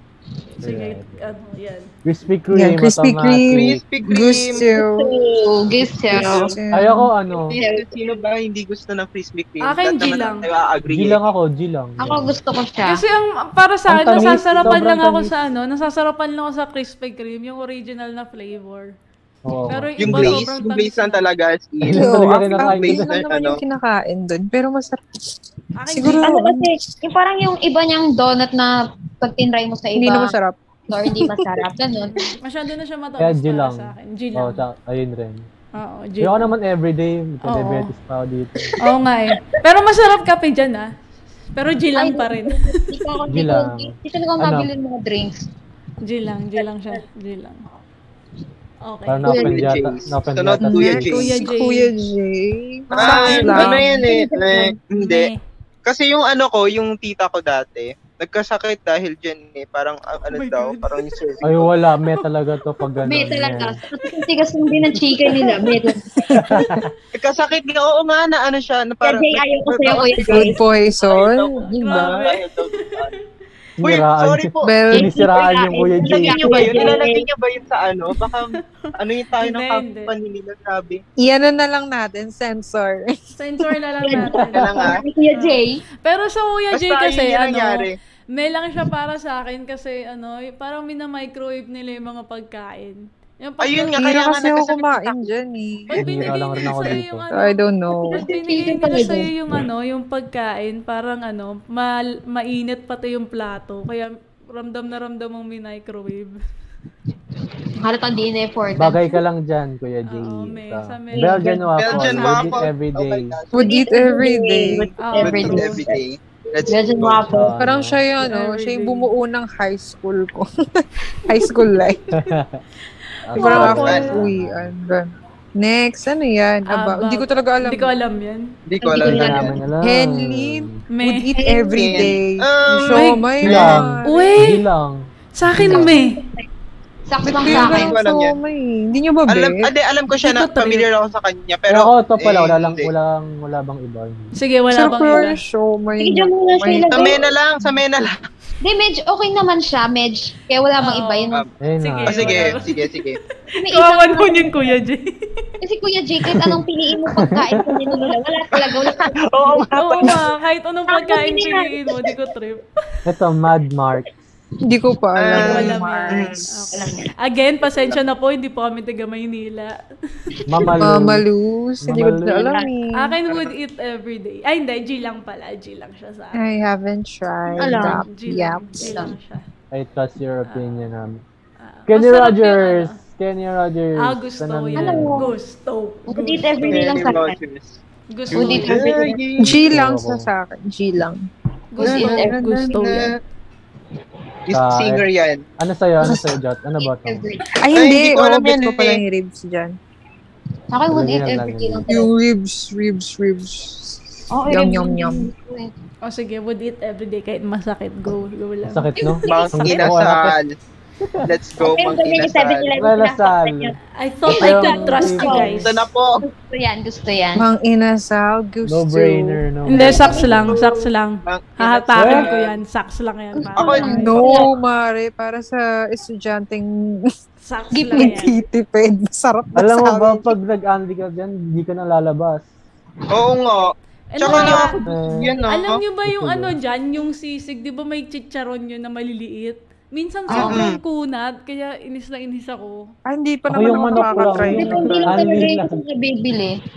Sige, ano, yan. Crispy Kreme. Yan, Krispy automatic. Kreme. Krispy Kreme. Gusto. So, gift sale. Gusto. Ayoko ano. Sino- Sino ba hindi gusto ng Krispy Kreme? Akin, Lahat G naman lang. tayo G a-agree eh. lang ako, G lang. Ako gusto ko Ah. siya. Kasi ang para sa akin, Ang tamis, nasasarapan sobrang lang ako tamis. sa ano, nasasarapan lang ako sa Krispy Kreme, yung original na flavor. Oo. Pero yung, Yung iba glaze, sobrang yung tamis glaze lang na. talaga. as in. Ayun, Hello, talaga ang kinakain ang- ko lang doon, naman ano. yung kinakain doon. Pero masarap. Diba? Akin, Siguro, ano kasi, yung parang yung iba niyang donut na pag tinry mo sa iba, hindi na masarap. or hindi masarap. Ganun. masyado na siya matamis Kaya G para lang. sa akin. G lang. Oo, tsaka- ayun rin. Oo, G Ayoko lang. naman everyday. May Oo. diabetes pa ako dito. Oo nga eh. Pero masarap kape dyan ah. Pero G lang pa rin. Hindi ko ako, hindi ko, Bilang. hindi talaga ako Ano? mabili ng mga drinks. G lang, G lang siya. G lang. Okay. Eh, Parang na-open Kuya yata. James. Na-open Sunod, yata. Kuya Yes, James. Mm-hmm. Kuya James. Kuya J. Ah, Sucks lang. ano yan eh? eh, Hindi. Meh. Kasi yung ano ko, yung tita ko dati, nagkasakit dahil dyan eh. Parang ah, ano Oh my daw, God. parang yung serving. Ay, wala. May talaga to pag gano'n. May talaga. Kasi tigas lang din ang chicken nila. May talaga. Nagkasakit nga, oo nga na ano siya. Kaya Na parang, Jay, ayaw ko sa'yo, Kuya Jay. Food poison. Diba? Ayaw daw. Uy, Siniraan. sorry po. Well, Sinisiraan yung Kuya J. Nilalagay niyo ba yun? Nilalagay niyo ba yun sa ano? Baka ano yung tayo ng Hindi, hindi. company nila, sabi. iyan na na lang natin, sensor. Sensor na lang Kaya lang natin. ah. Kuya Jay. Pero sa Kuya J Basta ayun kasi, yung ano, nangyari. may lang siya para sa akin kasi, ano, y- parang minamicrowave nila yung mga pagkain. Yung pag- Ayun nga, Hindi na kaya nga kasi ako nagsasalita. kumain dyan eh. Pag Hindi, binigay alam ko rin nila ako sa'yo dito. yung So, ano, I don't know. pag binigay nila sa'yo yung ano, yung pagkain, parang ano, mal, mainit pati yung plato. Kaya ramdam na ramdam ang may microwave. Halata di in-effort. Bagay ka lang dyan, Kuya J. Oo, Ah, oh, may- Ito. sa may- Belgian waffle. Belgian Legit waffle. every Oh my day. God. Would eat every day. Oh. Ah, Every, Every day. every day. Let's Belgian go. waffle. Ah, Parang siya yung ano, Every siya yung day. bumuo ng high school ko. high school life. Ah, Parang Waffle. after uwi. Next, ano yan? Aba. Aba, hindi ko talaga alam. Hindi ko alam eh. yan. Hindi ko alam Hindi na Hindi namin alam. Henley would May. eat every Henley. day. Oh so, my my God. God. Hindi Uy! lang. Sa akin, may. Sakto lang Hindi sa ko akin. alam Hindi ko alam so, yan. may. Hindi nyo ba, Alam, babe? ade, alam ko siya na Dito tayo. familiar ako sa kanya. Pero Pero, ako to pala, eh, wala lang, hindi. wala, wala bang iba. Sige, wala Sa bang iba. first show, may. Sige, dyan muna siya may- ilagay. Sa mena lang, sa mena lang. Hindi, medyo okay naman siya, medj. Kaya wala bang Oo. iba yun. Ayun Sige. na. Ah, sige, wala. sige, sige. May Kawawan isang- ano, po niyan, Kuya J. Kasi Kuya Jacob, anong piliin mo pagkain sa menu nila? Wala talaga. Wala talaga. Oo nga. Oo nga, kahit anong Ako pagkain din yan. piliin mo, di ko trip. Ito, Mad Mark. Hindi ko pa alam. Ah, Wala yan. Mars. Okay. Again, pasensya na po, hindi po kami taga Maynila. Mamalu. Mamalus. Ah, Hindi ko Mamalus. na alam eh. Akin would eat every day. Ay, hindi, G lang pala. G lang siya sa akin. I haven't tried Alam. that G lang, yet. G lang siya. I trust your opinion namin. Ah, Kenny masarap Rogers! yung Kenny Rogers! ano. Ah, gusto Tanan ko yan. yan. Alam mo. Gusto. Would eat every day lang sa akin. Gusto. Would eat every day. G lang Oo. sa sa akin. G lang. Gusto. every- Gusto yan. Sa- Singer yan. Ano sa'yo? Ano sa'yo, Jot? Ano ba ito? Every day. Ay, Ay, hindi. hindi ko alam Robot yan ko eh. pala yung ribs dyan. Sa akin, would Lagyan eat lang every day yun. lang. Yung ribs, ribs, ribs. Oo, Yum, every yum, day. yum. O sige, would eat every day kahit masakit. Go. Go lang. Sakit, no? Mang Sakit. inasal. Let's go, Ayun, mang ganyan yung sabi nila. inasal. Well, Lasal. I thought I could trust you guys. Ito na po. Gusto yan, gusto yan. Mang inasal, No gusto. brainer, no. Hindi, saks lang. Saks lang. Mang Hahatakin inasal. ko yan. Saks lang yan. pare. Ako, No, mare. Para sa estudyanteng Saks Give lang yan. nagtitipid. Masarap na Alam mo sa ba, amin. pag nag-andy ka dyan, hindi ka na lalabas. Oo nga. Ano Tsaka yan? na ako, Eh, yan ah. Alam niyo ba yung Ito ano dyan, yung sisig, di ba may chicharon yun na maliliit? Minsan Ah. sobrang kunat, kaya inis na inis ako. Ah, hindi pa Ako naman yung ako manok lang. nakakatry. Depende lang talaga Unli yung lang. kung nabibili.